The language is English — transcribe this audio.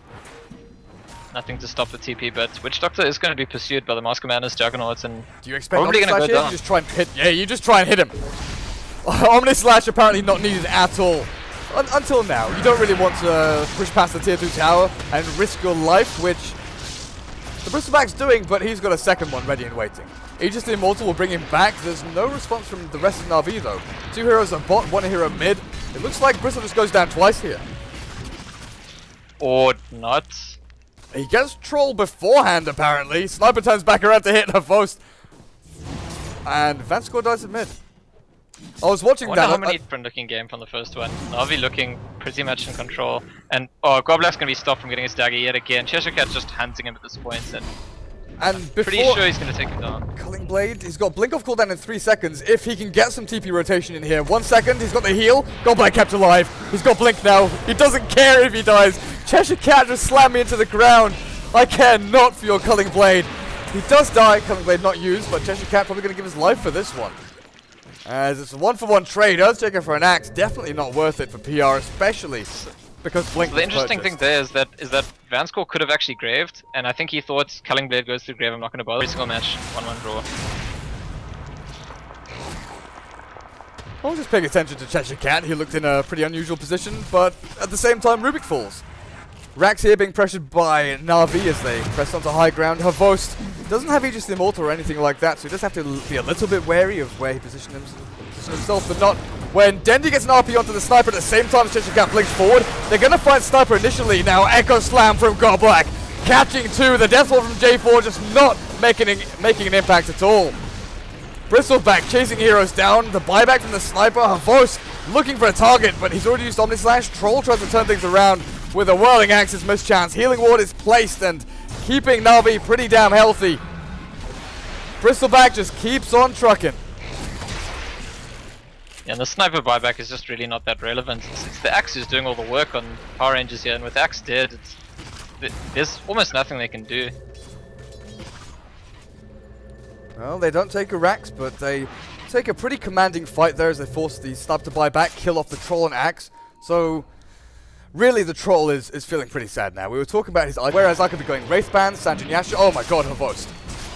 Nothing to stop the TP, but Witch Doctor is going to be pursued by the Mask Commanders, Juggernauts, and Do you expect Probably Omni gonna Slash go here? down. You just try and hit. Yeah, you just try and hit him. Omni Slash apparently not needed at all. Un until now, you don't really want to push past the tier 2 tower and risk your life, which the Bristleback's doing, but he's got a second one ready and waiting. Aegis the Immortal will bring him back. There's no response from the rest of Navi though. Two heroes are bot, one hero mid. It looks like Bristle just goes down twice here. or not. He gets troll beforehand, apparently. Sniper turns back around to hit Havost. And Vanscore dies at mid. I was watching wonder that. how I- many different looking game from the first one. Navi looking pretty much in control, and oh, Goblak's gonna be stopped from getting his dagger yet again. Cheshire Cat's just hunting him at this point, and and before pretty sure he's gonna take him down. Culling Blade, he's got Blink off cooldown in three seconds. If he can get some TP rotation in here, one second, he's got the heal. Goblin kept alive. He's got Blink now. He doesn't care if he dies. Cheshire Cat just slammed me into the ground. I care not for your Culling Blade. He does die. Culling Blade not used, but Cheshire Cat probably going to give his life for this one. As it's a one for one trade, Earthshaker for an axe, definitely not worth it for PR, especially because Blink. The was interesting thing there is that is that Vanscore could have actually graved, and I think he thought Culling Blade goes through grave. I'm not gonna bother. Every single match, one-one draw. I was just paying attention to Cheshire Cat. He looked in a pretty unusual position, but at the same time, Rubik falls. Rax here being pressured by Navi as they press onto high ground. Havost doesn't have Aegis Immortal or anything like that, so he does have to be a little bit wary of where he position hims- position himself, but not when Dendi gets an RP onto the Sniper at the same time as Cheshire Cat blinks forward. They're going to find Sniper initially. Now Echo Slam from Goblak. Catching two. The Death Deathfall from J4 just not making, an- making an impact at all. Bristleback chasing heroes down. The buyback from the sniper. Havos looking for a target, but he's already used Omni Slash. Troll tries to turn things around with a Whirling Axes mischance. Healing ward is placed, and keeping Na'Vi pretty damn healthy. Bristleback just keeps on trucking. Yeah, and the sniper buyback is just really not that relevant. It's, it's the axe who's doing all the work on Power Rangers here, and with axe dead, it's th there's almost nothing they can do. Well, they don't take a Rax, but they take a pretty commanding fight there as they force the sniper to buy back, kill off the troll and axe. So, really, the troll is, is feeling pretty sad now. We were talking about his whereas I could be going Wraithband, Sange and Yasha. Oh my god, Havost.